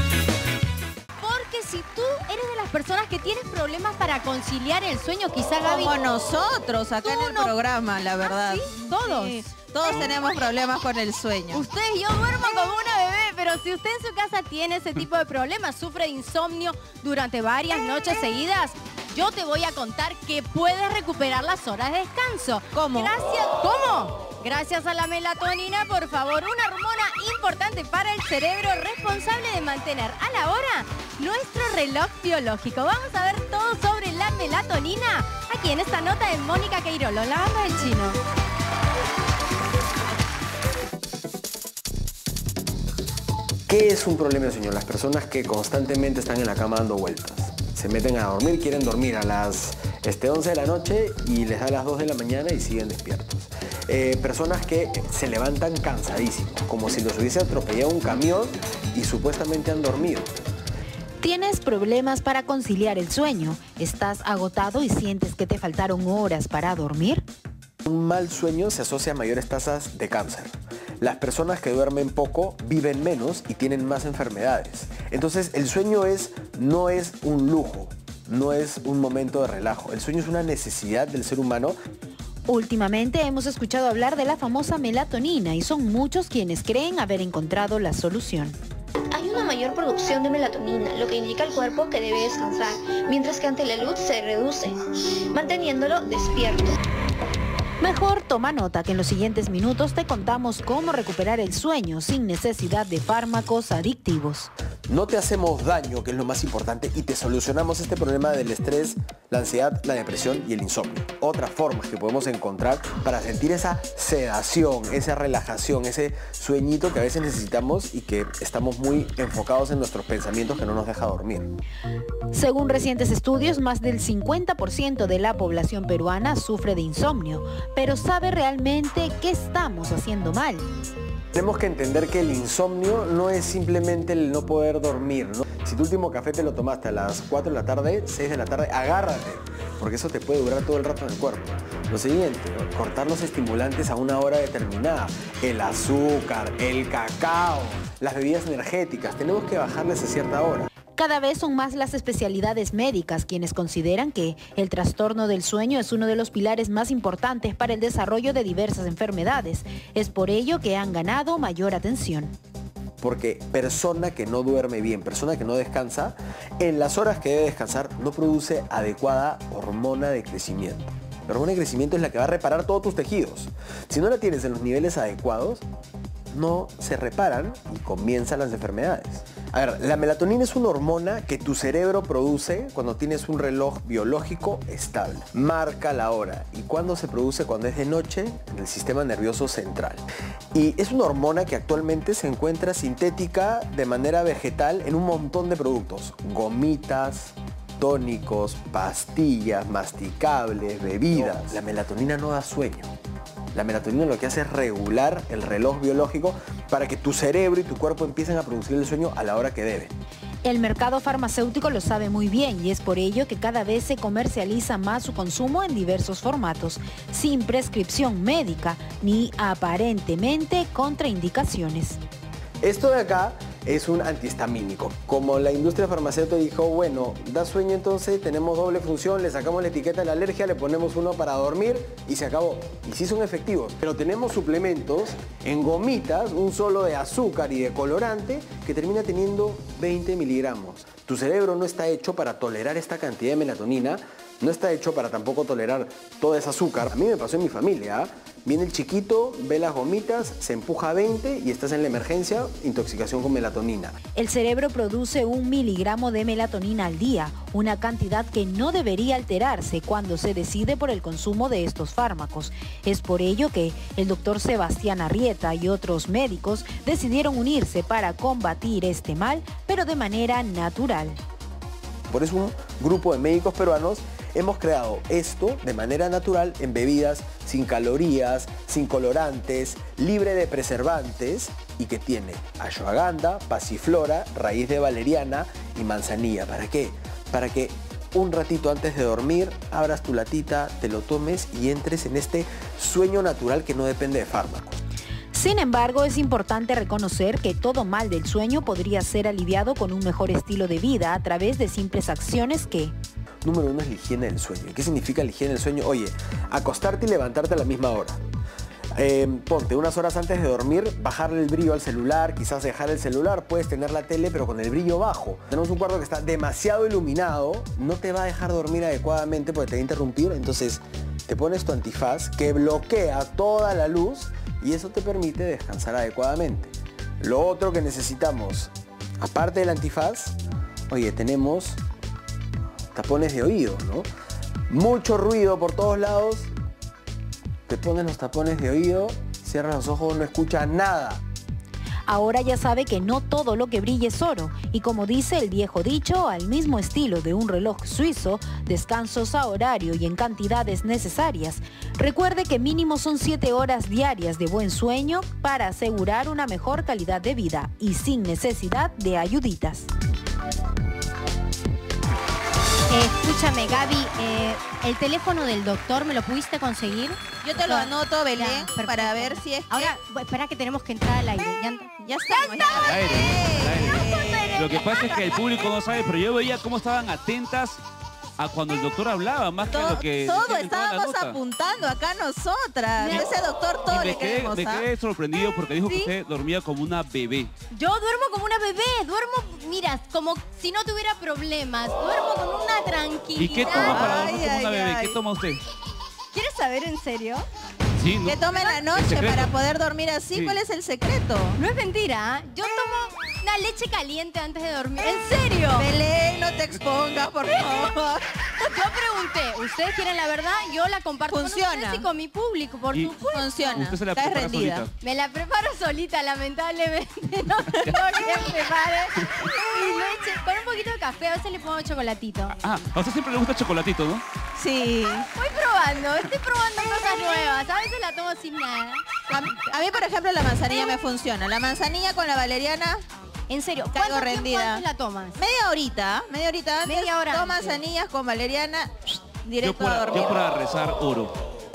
Porque si tú eres de las personas que tienes problemas para conciliar el sueño, quizá Gaby... Como nosotros acá en el no- programa, la verdad. ¿Ah, sí? Todos. Sí, todos tenemos problemas con el sueño. Ustedes, yo duermo como una bebé, pero si usted en su casa tiene ese tipo de problemas, sufre de insomnio durante varias noches seguidas, yo te voy a contar que puedes recuperar las horas de descanso. ¿Cómo? Gracias. ¿Cómo? Gracias a la melatonina, por favor, una hormona importante para el cerebro responsable de mantener a la hora nuestro reloj biológico. Vamos a ver todo sobre la melatonina aquí en esta nota de Mónica Queirolo, la banda del chino. ¿Qué es un problema de sueño? Las personas que constantemente están en la cama dando vueltas. Se meten a dormir, quieren dormir a las este, 11 de la noche y les da a las 2 de la mañana y siguen despiertos. Eh, personas que se levantan cansadísimos, como si los hubiese atropellado un camión y supuestamente han dormido. ¿Tienes problemas para conciliar el sueño? ¿Estás agotado y sientes que te faltaron horas para dormir? Un mal sueño se asocia a mayores tasas de cáncer. Las personas que duermen poco viven menos y tienen más enfermedades. Entonces el sueño es, no es un lujo, no es un momento de relajo. El sueño es una necesidad del ser humano Últimamente hemos escuchado hablar de la famosa melatonina y son muchos quienes creen haber encontrado la solución. Hay una mayor producción de melatonina, lo que indica al cuerpo que debe descansar, mientras que ante la luz se reduce, manteniéndolo despierto. Mejor toma nota que en los siguientes minutos te contamos cómo recuperar el sueño sin necesidad de fármacos adictivos. No te hacemos daño, que es lo más importante, y te solucionamos este problema del estrés, la ansiedad, la depresión y el insomnio. Otras formas que podemos encontrar para sentir esa sedación, esa relajación, ese sueñito que a veces necesitamos y que estamos muy enfocados en nuestros pensamientos que no nos deja dormir. Según recientes estudios, más del 50% de la población peruana sufre de insomnio, pero ¿sabe realmente qué estamos haciendo mal? Tenemos que entender que el insomnio no es simplemente el no poder dormir. ¿no? Si tu último café te lo tomaste a las 4 de la tarde, 6 de la tarde, agárrate, porque eso te puede durar todo el rato en el cuerpo. Lo siguiente, cortar los estimulantes a una hora determinada. El azúcar, el cacao, las bebidas energéticas, tenemos que bajarles a cierta hora. Cada vez son más las especialidades médicas quienes consideran que el trastorno del sueño es uno de los pilares más importantes para el desarrollo de diversas enfermedades. Es por ello que han ganado mayor atención. Porque persona que no duerme bien, persona que no descansa, en las horas que debe descansar no produce adecuada hormona de crecimiento. La hormona de crecimiento es la que va a reparar todos tus tejidos. Si no la tienes en los niveles adecuados, no se reparan y comienzan las enfermedades. A ver, la melatonina es una hormona que tu cerebro produce cuando tienes un reloj biológico estable. Marca la hora. ¿Y cuándo se produce? Cuando es de noche en el sistema nervioso central. Y es una hormona que actualmente se encuentra sintética de manera vegetal en un montón de productos. Gomitas, tónicos, pastillas, masticables, bebidas. La melatonina no da sueño. La melatonina lo que hace es regular el reloj biológico para que tu cerebro y tu cuerpo empiecen a producir el sueño a la hora que deben. El mercado farmacéutico lo sabe muy bien y es por ello que cada vez se comercializa más su consumo en diversos formatos, sin prescripción médica ni aparentemente contraindicaciones. Esto de acá es un antihistamínico. Como la industria farmacéutica dijo, bueno, da sueño entonces, tenemos doble función, le sacamos la etiqueta de la alergia, le ponemos uno para dormir y se acabó. Y sí son efectivos. Pero tenemos suplementos en gomitas, un solo de azúcar y de colorante, que termina teniendo 20 miligramos. Tu cerebro no está hecho para tolerar esta cantidad de melatonina, no está hecho para tampoco tolerar todo ese azúcar. A mí me pasó en mi familia. Viene el chiquito, ve las gomitas, se empuja a 20 y estás en la emergencia, intoxicación con melatonina. El cerebro produce un miligramo de melatonina al día, una cantidad que no debería alterarse cuando se decide por el consumo de estos fármacos. Es por ello que el doctor Sebastián Arrieta y otros médicos decidieron unirse para combatir este mal, pero de manera natural. Por eso un grupo de médicos peruanos hemos creado esto de manera natural en bebidas sin calorías, sin colorantes, libre de preservantes y que tiene ashwagandha, pasiflora, raíz de valeriana y manzanilla. ¿Para qué? para que un ratito antes de dormir abras tu latita, te lo tomes y entres en este sueño natural que no depende de fármacos. Sin embargo, es importante reconocer que todo mal del sueño podría ser aliviado con un mejor estilo de vida a través de simples acciones que... Número uno es la higiene del sueño. ¿Qué significa la higiene del sueño? Oye, acostarte y levantarte a la misma hora. Eh, ponte unas horas antes de dormir, bajarle el brillo al celular, quizás dejar el celular, puedes tener la tele pero con el brillo bajo. Tenemos un cuarto que está demasiado iluminado, no te va a dejar dormir adecuadamente porque te va a interrumpir, entonces te pones tu antifaz que bloquea toda la luz y eso te permite descansar adecuadamente. Lo otro que necesitamos, aparte del antifaz, oye, tenemos tapones de oído, ¿no? Mucho ruido por todos lados, te pones los tapones de oído, cierras los ojos, no escuchas nada. Ahora ya sabe que no todo lo que brilla es oro y como dice el viejo dicho, al mismo estilo de un reloj suizo, descansos a horario y en cantidades necesarias. Recuerde que mínimo son 7 horas diarias de buen sueño para asegurar una mejor calidad de vida y sin necesidad de ayuditas. Eh, escúchame, Gaby, eh, ¿el teléfono del doctor me lo pudiste conseguir? Yo te lo anoto, Belén, Ya, para ver si es que... Ahora, espera que tenemos que entrar al aire. Ya, Ya estamos. ya. Al aire, al aire. Lo que pasa es que el público no sabe, pero yo veía cómo estaban atentas a cuando el doctor hablaba, más que lo que todo estábamos apuntando acá nosotras. Mira. Ese doctor Y todo me le quedé, queremos, me ¿ah? quedé sorprendido porque dijo ¿Sí? que usted dormía como una bebé. Yo duermo como una bebé, duermo, mira, como si no tuviera problemas, duermo con una tranquilidad. ¿Y qué toma para dormir Ay, como una bebé? ay. ¿Qué toma usted? ¿Quieres saber en serio? Sí, ¿no? Que tome en la noche para poder dormir así. Sí. ¿Cuál es el secreto? No es mentira, ¿eh? yo tomo una leche caliente antes de dormir. ¿En serio? Belén, no te expongas, por favor. Yo pregunté, ¿ustedes quieren la verdad? Yo la comparto con Funciona. ustedes y con mi público, por Y- supuesto. Funciona. Usted se la Caes prepara rendida. solita. Me la preparo solita, lamentablemente. No tengo mi leche. Con un poquito de café, a veces le pongo chocolatito. Ah, a usted siempre le gusta chocolatito, ¿no? Sí. Voy probando, estoy probando cosas nuevas. A veces la tomo sin nada. A, a mí, por ejemplo, la manzanilla me funciona. La manzanilla con la valeriana, En serio, Caigo ¿cuánto tiempo rendida. antes la tomas? media horita. Media horita antes. Media hora Dos antes. manzanillas con valeriana, Yo directo a dormir. yo para rezar oro.